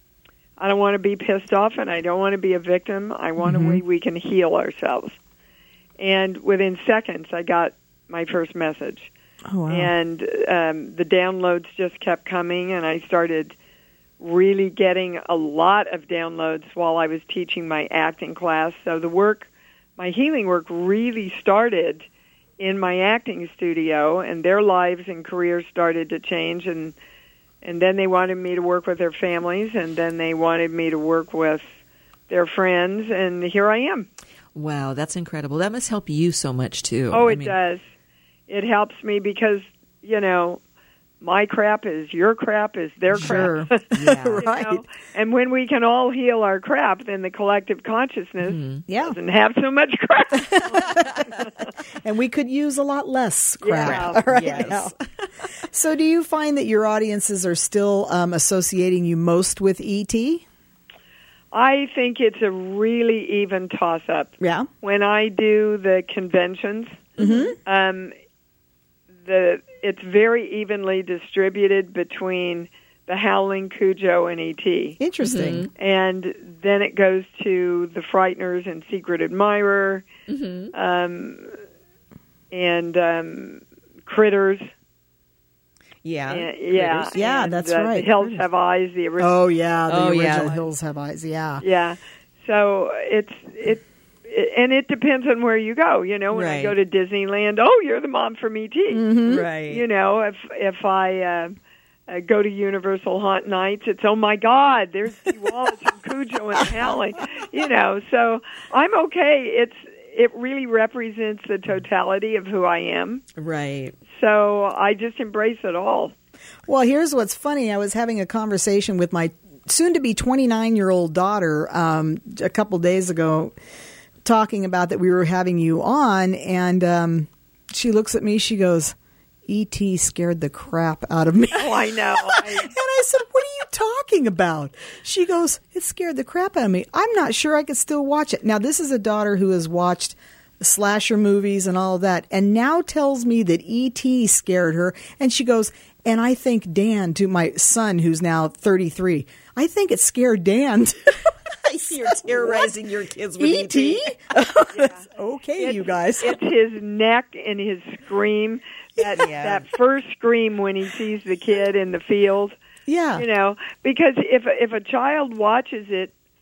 I don't want to be pissed off and I don't want to be a victim. I want Mm-hmm. a way we can heal ourselves. And within seconds, I got my first message Oh, wow. and um, the downloads just kept coming, and I started really getting a lot of downloads while I was teaching my acting class. So the work, my healing work, really started in my acting studio, and their lives and careers started to change, and and then they wanted me to work with their families, and then they wanted me to work with their friends, and here I am. Wow, that's incredible. That must help you so much too. Oh, I it mean, does. It helps me because you know my crap is your crap is their Sure. crap. Yeah. you Right. know? And when we can all heal our crap, then the collective consciousness Yeah. doesn't have so much crap. And we could use a lot less crap Yeah. right Yes. now. So, do you find that your audiences are still um, associating you most with E ET? I think it's a really even toss up. Yeah. When I do the conventions, Mm-hmm. um, the it's very evenly distributed between the Howling Cujo and ET. Interesting. and then it goes to the frighteners and secret admirer Mm-hmm. um, and um, critters Yeah. and- yeah Critters. Yeah, and, that's uh, right, hills Critters. have eyes the original Oh yeah, the Oh, yeah. original Hills Have Eyes. Yeah. yeah so it's it, it and it depends on where you go you know when i Right. go to disneyland oh you're the mom from et Mm-hmm. Right. you know if if i uh, uh, go to Universal Haunt Nights. It's oh my God, there's T. Wallace and Cujo and Howling. You know, so I'm okay. It's it really represents the totality of who I am. Right. So I just embrace it all. Well, here's what's funny. I was having a conversation with my soon to be 29 year old daughter um, a couple days ago, talking about that we were having you on, and um, she looks at me. She goes, "ET scared the crap out of me." Oh, I know. I, And I said, What are you talking about? She goes, It scared the crap out of me. I'm not sure I could still watch it. Now, this is a daughter who has watched slasher movies and all of that, and now tells me that E.T. scared her. And she goes, and I think Dan, to my son who's now 33, I think it scared Dan. I You're terrorizing your kids with E ET. E.T.? E okay, you guys. It's his neck and his scream. That Yeah. that first scream when he sees the kid in the field. yeah. You know, because if a- if a child watches it